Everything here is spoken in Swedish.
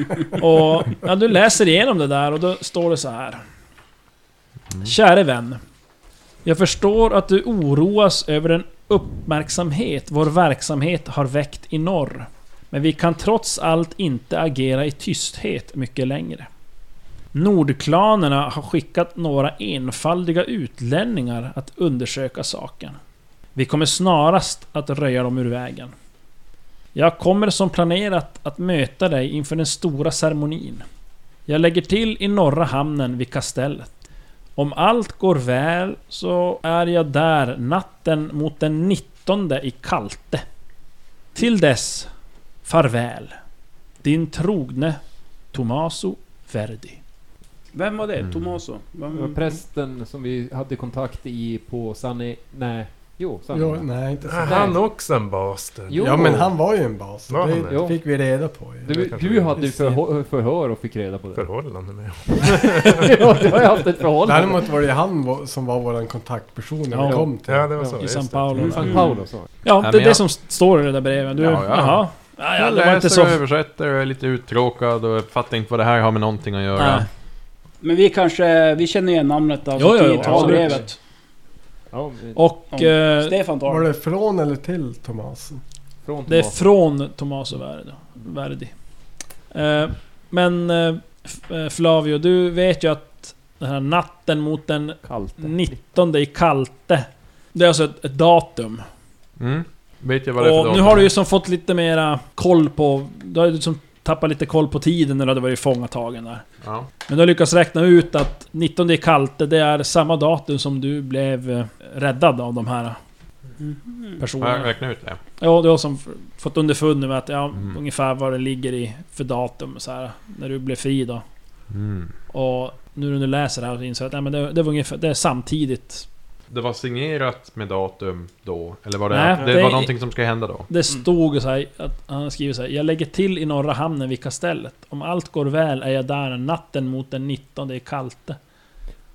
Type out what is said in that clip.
Och ja, du läser igenom det där och då står det så här. Käre vän. Jag förstår att du oroas över den uppmärksamhet vår verksamhet har väckt i norr. Men vi kan trots allt inte agera i tysthet mycket längre. Nordklanerna har skickat några enfaldiga utlänningar att undersöka saken. Vi kommer snarast att röja dem ur vägen. Jag kommer som planerat att möta dig inför den stora ceremonin. Jag lägger till i norra hamnen vid kastellet. Om allt går väl så är jag där natten mot den 19 i Kalte. Till dess, farväl. Din trogne Tommaso Verdi. Vem var det? Mm. Tomaso? Vem? Prästen som vi hade kontakt i på Sanne... Nej, Jo, sant. Jo, nej, inte så. Han också en bastard. Jo. Ja, men han var ju en bas. Var han Det det? det fick vi reda på ju. Du, du hade ju förhör, förhör och fick reda på det. Förhållande med honom. ja, du har ju haft ett förhållande. Däremot var det han var- som var vår kontaktperson när vi Ja. kom till. Ja, det var så. I I just San det. Paolo. Mm. San Paolo sa Ja, men det är det jag- som står i det där brevet. Du, Ja, ja. jaha. Ja, ja, Jag det var inte läser så... och översätter och är lite uttråkad och jag fattar inte vad det här har med någonting att göra. Nej. Men vi kanske, vi känner igen namnet av Jo, jo, jo, tidtalsbrevet. ja, men- Och Ja. eh, Stefan Var tar det. det från eller till Thomas? Från det är tillbaka. från Tommaso Verdi. Verdi. Eh, men eh, F- eh, Flavio, du vet ju att den här natten mot den Kallt. 19 i Kalte. Det är alltså ett, ett datum. Mm. Vet jag vad det är för Och nu datum? har du ju som fått lite mera koll på... Du har ju som tappat lite koll på tiden när du hade varit fångatagen där. Ja. Men du har lyckats räkna ut att 19 i Kalte, det är samma datum som du blev eh, räddad av de här Har jag personerna. räknat ut det? Ja, du har som f- fått underfund med att ja, Mm. ungefär vad det ligger i för datum så här, när du blev fri då. Mm. Och nu när du läser det här så inser du att nej, men det, det var ungefär, det är samtidigt. Det var signerat med datum då? Eller var det, Nej, det, det- var någonting som skulle hända då? Det Mm. stod så här, att han skriver så här. Jag lägger till i norra hamnen vid kastellet. Om allt går väl är jag där natten mot den 19 i Kalte.